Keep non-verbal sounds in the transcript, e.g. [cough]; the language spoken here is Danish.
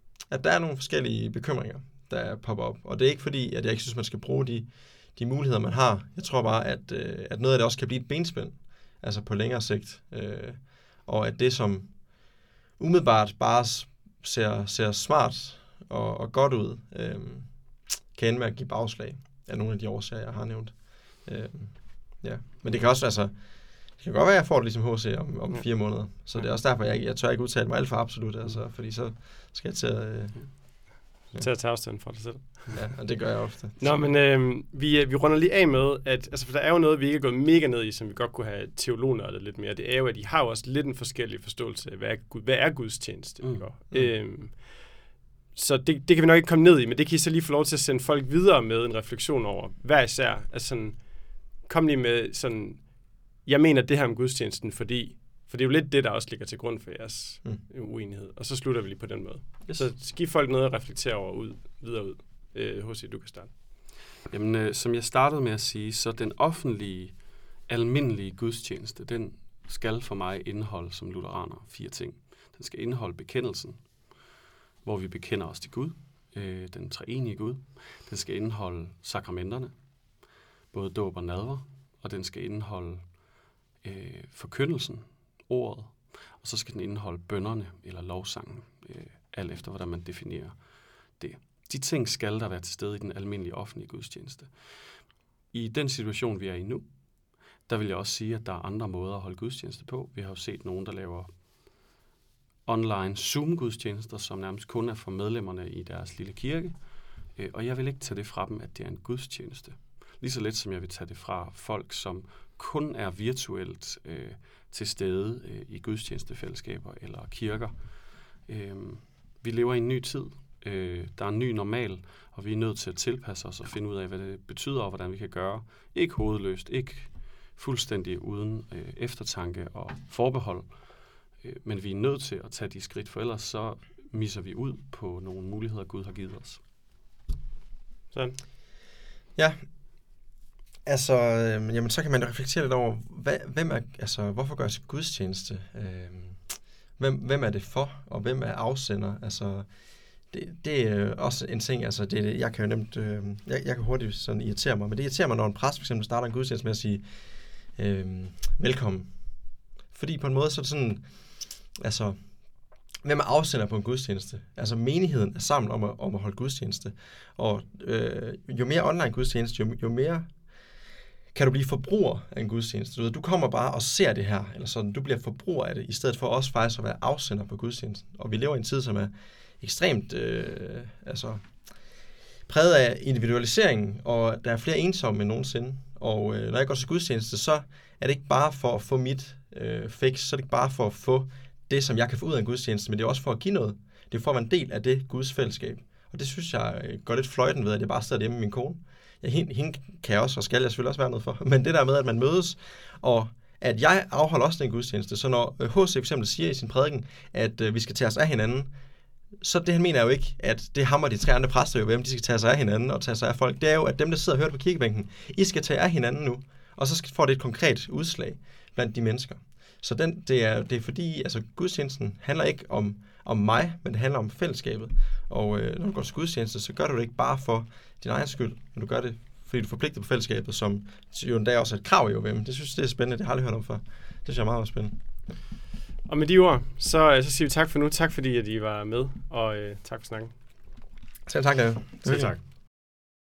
at der er nogle forskellige bekymringer, der popper op. Og det er ikke fordi, at jeg ikke synes, man skal bruge de, de muligheder, man har. Jeg tror bare, at, øh, at noget af det også kan blive et benspænd, altså på længere sigt. Øh, og at det, som umiddelbart bare ser, ser smart og, og godt ud, øh, kan ende med at give bagslag af nogle af de årsager, jeg har nævnt. Øh, ja. Men det kan også, altså, det kan godt være, at jeg får det ligesom HC om, om fire måneder. Så det er også derfor, jeg, jeg tør ikke udtale mig alt for absolut, altså, fordi så skal jeg til at... Øh, Til at tage afstand fra dig selv. ja, og det gør jeg ofte. Nå, men øh, vi, vi runder lige af med, at altså, for der er jo noget, vi ikke er gået mega ned i, som vi godt kunne have teologerne lidt mere. Det er jo, at de har jo også lidt en forskellig forståelse af, hvad er, Gud, hvad er Guds tjeneste? Mm. Mm. Øhm, så det, det kan vi nok ikke komme ned i, men det kan I så lige få lov til at sende folk videre med en refleksion over, hver især. Altså sådan, kom lige med sådan, jeg mener det her om gudstjenesten, fordi, for det er jo lidt det, der også ligger til grund for jeres Mm. uenighed. Og så slutter vi lige på den måde. Yes. Så giv folk noget at reflektere over ud, videre ud. Øh, H.C., du kan starte. Jamen, øh, som jeg startede med at sige, så den offentlige, almindelige gudstjeneste, den skal for mig indeholde som lutheraner fire ting. Den skal indeholde bekendelsen, hvor vi bekender os til Gud, øh, den treenige Gud. Den skal indeholde sakramenterne, både dåb og nadver, og den skal indeholde øh, forkyndelsen, ordet, og så skal den indeholde bønderne eller lovsangen, øh, alt efter hvordan man definerer det. De ting skal der være til stede i den almindelige offentlige gudstjeneste. I den situation, vi er i nu, der vil jeg også sige, at der er andre måder at holde gudstjeneste på. Vi har jo set nogen, der laver online Zoom-gudstjenester, som nærmest kun er for medlemmerne i deres lille kirke. Øh, og jeg vil ikke tage det fra dem, at det er en gudstjeneste. Lige så lidt som jeg vil tage det fra folk, som kun er virtuelt øh, til stede øh, i gudstjenestefællesskaber eller kirker. Øh, vi lever i en ny tid. Øh, der er en ny normal, og vi er nødt til at tilpasse os og finde ud af, hvad det betyder og hvordan vi kan gøre. Ikke hovedløst, ikke fuldstændig uden øh, eftertanke og forbehold, øh, men vi er nødt til at tage de skridt, for ellers så misser vi ud på nogle muligheder, Gud har givet os. Sådan. Ja, altså, øh, jamen, så kan man reflektere lidt over, hvad, hvem er, altså, hvorfor gør sig gudstjeneste? Øh, hvem, hvem er det for, og hvem er afsender? Altså, det, det er også en ting, altså, det, jeg kan jo nemt, øh, jeg, jeg kan hurtigt sådan irritere mig, men det irriterer mig, når en præst for eksempel starter en gudstjeneste med at sige, øh, velkommen. Fordi på en måde, så er det sådan, altså, hvem er afsender på en gudstjeneste? Altså menigheden er sammen om at, om at holde gudstjeneste. Og øh, jo mere online gudstjeneste, jo, jo mere kan du blive forbruger af en gudstjeneste. Du, ved, du kommer bare og ser det her, eller sådan, du bliver forbruger af det, i stedet for også faktisk at være afsender på gudstjenesten. Og vi lever i en tid, som er ekstremt øh, altså, præget af individualisering, og der er flere ensomme end nogensinde. Og øh, når jeg går til gudstjeneste, så er det ikke bare for at få mit øh, fix, så er det ikke bare for at få det, som jeg kan få ud af en gudstjeneste, men det er også for at give noget. Det er for at være en del af det Guds fællesskab. Og det synes jeg øh, går lidt fløjten ved, at jeg bare sidder hjemme med min kone. Hende, hende kan jeg også, og skal jeg selvfølgelig også være noget for. [laughs] Men det der med, at man mødes, og at jeg afholder også den gudstjeneste. Så når øh, H.C. For eksempel siger i sin prædiken, at øh, vi skal tage os af hinanden, så det han mener jo ikke, at det hammer de tre andre præster jo, hvem de skal tage sig af hinanden og tage sig af folk. Det er jo, at dem, der sidder og hører på kirkebænken, I skal tage af hinanden nu. Og så får det et konkret udslag blandt de mennesker. Så den, det, er, det er fordi, altså gudstjenesten handler ikke om, om mig, men det handler om fællesskabet. Og øh, når du går til gudstjeneste, så gør du det ikke bare for din egen skyld, men du gør det, fordi du er forpligtet på fællesskabet, som jo endda også er et krav i OVM. Det synes det er spændende, det har jeg aldrig hørt om før. Det synes jeg er meget spændende. Og med de ord, så, øh, så siger vi tak for nu. Tak fordi, at I var med, og øh, tak for snakken. Selv tak, David. Selv tak.